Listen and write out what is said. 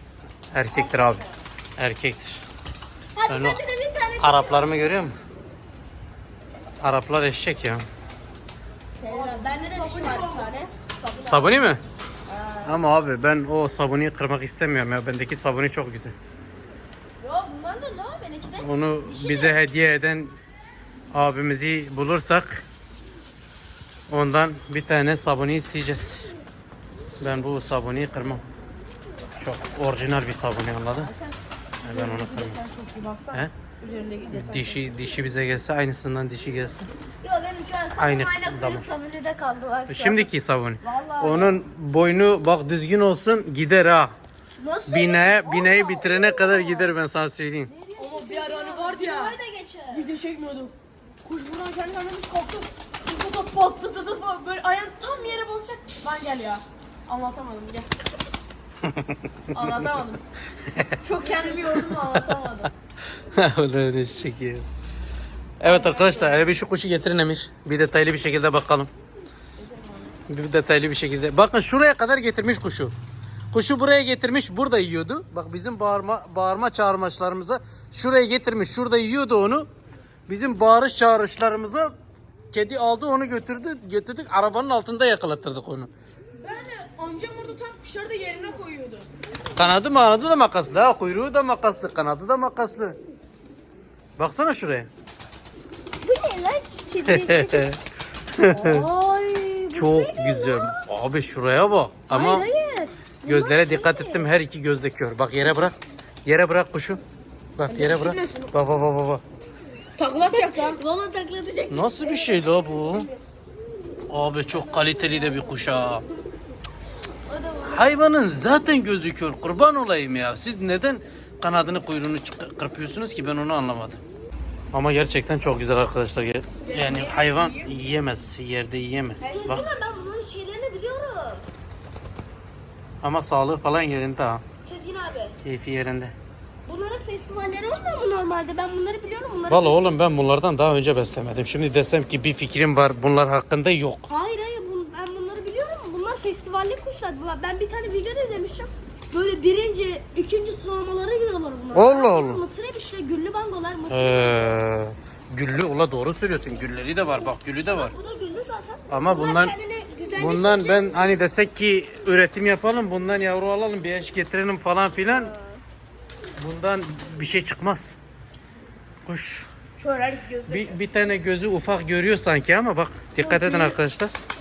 Erkektir abi. Erkektir. Hadi Sen o bir tane. Araplarımı görüyor musun? Araplar eşek ya. Bende de dişi var bir tane. Sabuni mi? Ama abi ben o sabuniyi kırmak istemiyorum ya. Bendeki sabuni çok güzel. Yo bunlar da la benimki de. Onu bize hediye eden abimizi bulursak ondan bir tane sabuni isteyeceğiz. Ben bu sabuniyi kırmam. Çok orijinal bir sabuni anladın? Ben onu kırmam. He? Dişi dişi bize gelse aynısından dişi gelsin. Yo benim şu an Aynı, tamam. kuyruk sabunide kaldı var. Şimdiki. Vallahi. Onun boynu bak düzgün olsun gider ha. Nasıl? Bineye, bineyi bitirene kadar gider ben sana söyleyeyim. Ama bir ara hani vardı ya. Böyle geçer. Video çekmiyorduk. Kuş buradan kendi kendine kalktı. Bu da patladı falan. Böyle ayağım tam yere basacak. Lan gel ya. Anlatamadım gel. anlatamadım. Çok kendimi yordum anlatamadım. Öyle öyle çekiyor. Evet arkadaşlar hele bir şu kuşu getirin Emir. Bir detaylı bir şekilde bakalım. Bir detaylı bir şekilde. Bakın şuraya kadar getirmiş kuşu. Kuşu buraya getirmiş burada yiyordu. Bak bizim bağırma, bağırma çağırmaçlarımıza şuraya getirmiş şurada yiyordu onu. Bizim bağırış çağrışlarımıza kedi aldı onu götürdü getirdik arabanın altında yakalattırdık onu. Ben de amcam orada tam kuşları da yerine koyuyordu. Kanadı manadı da makaslı ha kuyruğu da makaslı kanadı da makaslı. Baksana şuraya. Bu ne lan çiçeği? Ay bu Çok şey güzel. Abi şuraya bak. Ama Hayır hayır. Gözlere dikkat ettim. Her iki gözde kör. Bak yere bırak. Yere bırak kuşu. Bak yere bırak. Bak bak bak bak. Takla atacak lan. Valla taklatacak. Nasıl bir şey la bu? Abi çok kaliteli de bir kuş ha. Hayvanın zaten gözü kör. Kurban olayım ya. Siz neden kanadını kuyruğunu kırpıyorsunuz ki ben onu anlamadım. Ama gerçekten çok güzel arkadaşlar. Yani hayvan yiyemez. Yerde yiyemez. Bak. Sezgin ben bunların şeylerini biliyorum. Ama sağlığı falan yerinde ha. Sezgin abi. Keyfi yerinde. Bunların festivalleri olmuyor mu normalde? Ben bunları biliyorum. Bunları Valla oğlum ben bunlardan daha önce beslemedim. Şimdi desem ki bir fikrim var bunlar hakkında yok. Hayır hayır bun- ben bunları biliyorum. Bunlar festivalli kuşlar. Ben bir tane video izlemiştim. Böyle birinci, ikinci sıralamalara giriyorlar bunlar. Allah Allah. Mısır hep işte güllü bangolar mısır. Ee, güllü ula doğru söylüyorsun. Gülleri de var bak gülü de var. Bu da güllü zaten. Ama bundan kendini güzelleştirecek. bundan ben hani desek ki üretim yapalım bundan yavru alalım bir eş getirelim falan filan. Bundan bir şey çıkmaz. Kuş. Şöyle gözde. Bir, bir tane gözü ufak görüyor sanki ama bak dikkat edin arkadaşlar.